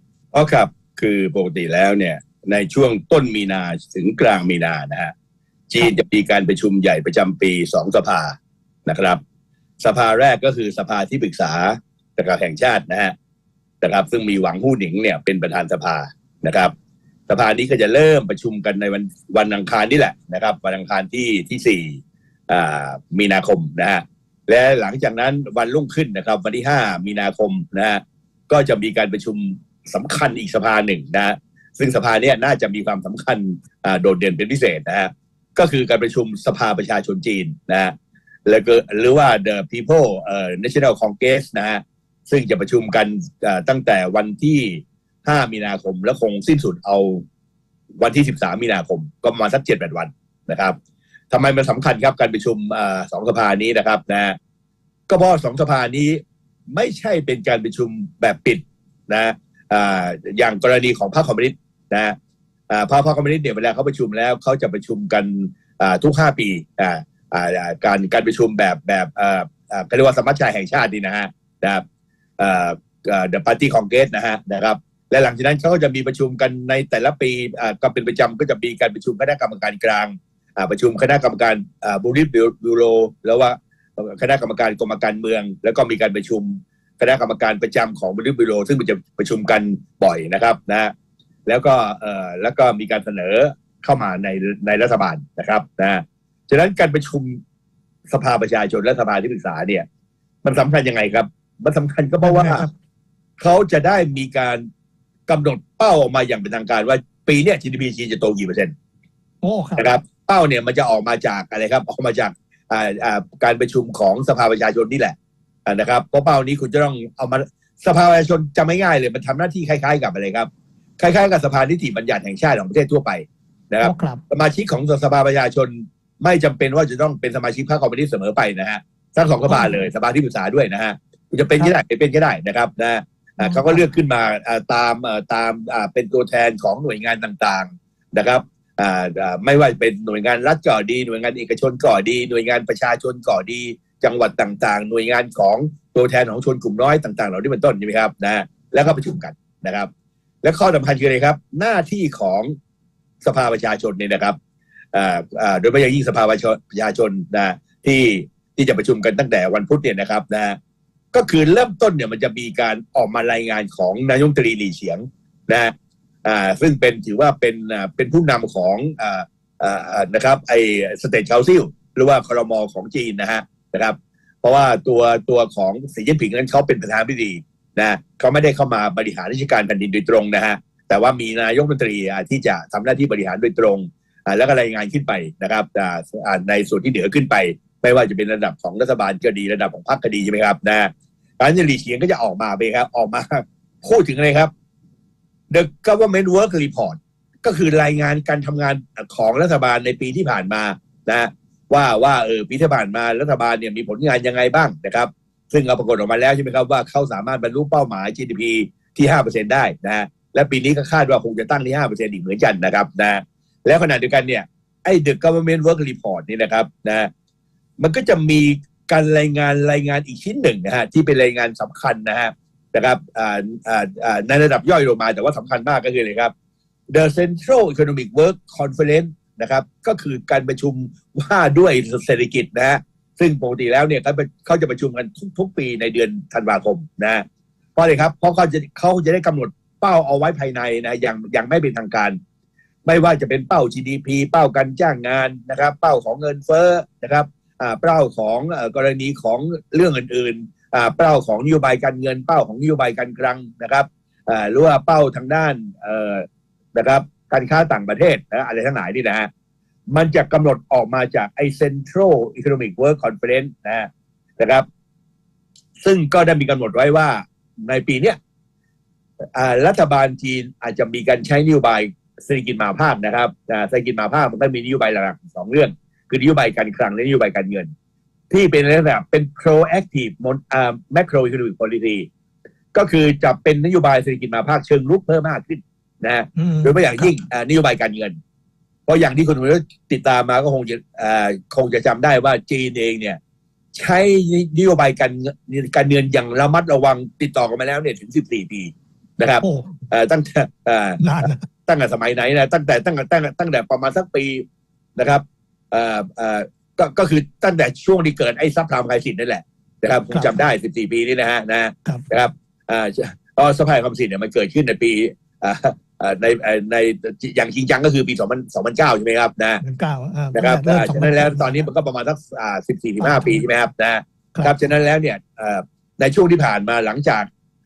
อ๋อครับ คือปกติแล้วเนี่ย ในช่วงต้นมีนาถึงกลางมีนานะฮะจีนจะมีการประชุมใหญ่ประจำปีสองสภานะครับ สภาแรกก็คือสภาที่ปรึกษาตระแห่งชาตินะฮะนะครับ ซึ่งมีหวังหู้หนิงเนี่ยเป็นประธานสภานะครับ สภานี้ก็จะเริ่มประชุมกันในวันวันอังคารนี่แหละนะครับ วันอังคารที่ที่สี่มีนาคมนะฮะและหลังจากนั้นวันรุ่งขึ้นนะครับ วันที่ห้ามีนาคมนะฮะก็จะมีการประชุมสำคัญอีกสภาหนึ่งนะฮะซึ่งสภาเนี้ยน่าจะมีความสำคัญโดดเด่นเป็นพิเศษนะฮะก็คือการประชุมสภาประชาชนจีนนะฮะแล้วก็หรือว่า the people เอ่อ national congress นะฮะซึ่งจะประชุมกันตั้งแต่วันที่ 5 มีนาคม และคงสิ้นสุดเอาวันที่ 13 มีนาคม ก็ประมาณสัก7-8วันนะครับทำไมมันสำคัญครับการประชุมอสองสภานี้นะครับนะก็เพราะสองสภานี้ไม่ใช่เป็นการประชุมแบบปิดนะออย่างกรณีของพรรคคอมมิวนิสต์นะพรรคพรรคคอมมิวนิสต์เนี่ยเวลาเขาประชุมแล้วเขาจะประชุมกันทุกห้าปีการการประชุมแบบแบบเขาเรียกว่าสมัชชาแห่งชาตินี่นะฮะนะครับอ่าอ่า The Party Congress นะฮะนะครับ และหลังจากนั้นเขาก็จะมีประชุมกันในแต่ละปีอ่าก็เป็นประจำก็จะมีการประชุมคณะกรรมการกลางอ่าประชุมคณะกรรมการบูริบิโรแล้วว่าคณะกรรมการกรมการเมือง แล้วก็มีการประชุมคณะกรรมการประจำของบูริบิโรซึ่งมันจะประชุมกันบ่อยนะครับนะแล้วก็เอ่อแล้วก็มีการเสนอเข้ามาในในรัฐบาลนะครับนะฉะนั้นการประชุมสภาประชาชนและสภาที่ปรึกษาเนี่ย มันสำคัญยังไงครับ มันสำคัญก็เพราะว่ายังไงครับเขาจะได้มีการ กำหนดเป้าออกมาอย่างเป็นทางการว่าปีเนี้ย GDP จีนจะโตกี่เปอร์เซ็นต์โอ้ครับนะครับ เป้าเนี่ยมันจะออกมาจากอะไรครับ ออกมาจากอ่าอ่าการประชุมของสภาประชาชนนี่แหละอ่านะครับเพราะเป้านี้คุณจะต้องเอามาสภาประชาชนจะไม่ง่ายเลยมันทำหน้าที่คล้ายๆกับอะไรครับ คล้ายๆกับสภานิติบัญญัติแห่งชาติของประเทศทั่วไปนะครับโอ้ครับสมาชิกของสภาประชาชนไม่จำเป็นว่าจะต้องเป็นสมาชิกพรรคคอมมิวนิสต์เสมอไปนะฮะทั้งสองสภาเลยสภาที่ปรึกษาด้วยนะฮะคุณจะเป็นก็ได้ไม่เป็นก็ได้นะครับนะอ่า เขาก็เลือกขึ้นมาอ่าตามอ่าตามอ่าเป็นตัวแทนของหน่วยงานต่างๆนะครับอ่าอ่าไม่ว่าจะเป็นหน่วยงานรัฐก็ดี หน่วยงานเอกชนก็ดี หน่วยงานประชาชนก็ดี จังหวัดต่างๆ หน่วยงานของตัวแทนของชนกลุ่มน้อยต่างๆ เหล่านี้เป็นต้นใช่ไหมครับนะแล้วก็ประชุมกันนะครับ และข้อสำคัญคืออะไรครับ หน้าที่ของสภาประชาชนเนี่ยนะครับอ่าอ่าโดยเฉพาะอย่างยิ่งสภาประชาชนนะที่ที่จะประชุมกันตั้งแต่วันพุธเนี่ยนะครับนะ ก็คือเริ่มต้นเนี่ยมันจะมีการออกมารายงานของนายกรัฐมนตรีหลีเฉียงนะอ่าซึ่งเป็นถือว่าเป็นอ่าเป็นผู้นำของอ่าอ่านะครับไอสเตทเชลซิลหรือว่าครมอของจีนนะฮะนะครับ เพราะว่าตัวตัวของสีจิ้นผิงนั้นเขาเป็นประธานาธิบดีนะเขาไม่ได้เข้ามาบริหารราชการแผ่นดินโดยตรงนะฮะแต่ว่ามีนายกรัฐมนตรีอ่าที่จะทำหน้าที่บริหารโดยตรงอ่าแล้วก็รายงานขึ้นไปนะครับอ่าในส่วนที่เหนือขึ้นไป ไม่ว่าจะเป็นระดับของรัฐบาลก็ดีระดับของพรรคก็ดีใช่ไหมครับนะการจะหลีเฉียงก็จะออกมาไปครับ ออกมาพูดถึงอะไรครับ The Government Work Report ก็คือรายงานการทำงานของรัฐบาลในปีที่ผ่านมานะว่าว่าเออปีที่ผ่านมารัฐบาลเนี่ยมีผลงานยังไงบ้างนะครับ ซึ่งเอาปรากฏออกมาแล้วใช่ไหมครับว่าเขาสามารถบรรลุเป้าหมาย GDP ที่ 5%ได้นะและปีนี้ก็คาดว่าคงจะตั้งที่ 5%อีกเหมือนกันนะครับนะแล้วขณะเดียวกันเนี่ยไอ้ The Government Work Report นี่นะครับนะ มันก็จะมีการรายงานรายงานอีกชิ้นหนึ่งนะฮะที่เป็นรายงานสำคัญนะฮะนะครับในระดับย่อยลงมาแต่ว่าสำคัญมากก็คืออะไรครับ The Central Economic Work Conference นะครับ ก็คือการประชุมว่าด้วยเศรษฐกิจนะฮะซึ่งปกติแล้วเนี่ยเขาเขาจะประชุมกันทุกๆปีในเดือนธันวาคมนะเพราะอะไรครับ เพราะเขาจะเขาจะได้กำหนดเป้าเอาไว้ภายในนะอย่างอย่างไม่เป็นทางการ ไม่ว่าจะเป็นเป้า GDP เป้าการจ้างงานนะครับ เป้าของเงินเฟ้อนะครับ เป้าของกรณีของเรื่องอื่นๆอ่าเป้าของนโยบายการเงิน เป้าของนโยบายการคลังนะครับอ่าหรือว่าเป้าทางด้านเอ่อนะครับการค้าต่างประเทศนะอะไรทั้งหลายนี่นะฮะมันจะกำหนดออกมาจากไอ Central Economic Work Conference นะฮะนะครับ ซึ่งก็ได้มีกำหนดไว้ว่าในปีเนี้ยอ่ารัฐบาลจีนอาจจะมีการใช้นโยบายเศรษฐกิจมาภาคนะครับอ่าเศรษฐกิจมาภาคมันก็มีนโยบายหลักสองเรื่อง คือนโยบายการคลังและนโยบายการเงิน ที่เป็นลักษณะเป็น proactive mon- อ่า macroeconomic policy ก็คือจะเป็นนโยบายเศรษฐกิจมหาภาคเชิงรุกเพิ่มมากขึ้นนะฮะอืมโดยเฉพาะอย่างยิ่งอ่านโยบายการเงิน เพราะอย่างที่คุณผู้ชมติดตามมาก็คงจะเอ่อคงจะจำได้ว่าจีนเองเนี่ย ใช้นโยบายการเงินการเงินอย่างระมัดระวังติดต่อกันมาแล้วเนี่ยถึง 14 ปีนะครับโอ้เอ่อตั้งแต่เอ่อนานนะตั้งแต่สมัยไหนนะตั้งแต่ตั้งแต่ตั้งแต่ตั้งแต่ประมาณสักปีนะครับ เอ่อเอ่อก็ก็คือตั้งแต่ช่วงที่เกิดไอ้ซับพลามไครสินนั่นแหละนะครับผมจำได้ 14 ปีนี่นะฮะนะครับนะครับเอ่อก็ซับพลามไครสินเนี่ยมันเกิดขึ้นในปีเอ่อเอ่อในเอ่อในอย่างจริงจังก็คือปี 2000 2009 ใช่ไหมครับนะเดือนเก้าอ่านะครับเริ่มอ่าสงฉะพันั้นแล้วสงตอนนี้มันก็ประมาณสักอ่า14 15 ปีใช่ไหมครับนะครับฉะนั้นแล้วเนี่ยเอ่อในช่วงที่ผ่านมาหลังจาก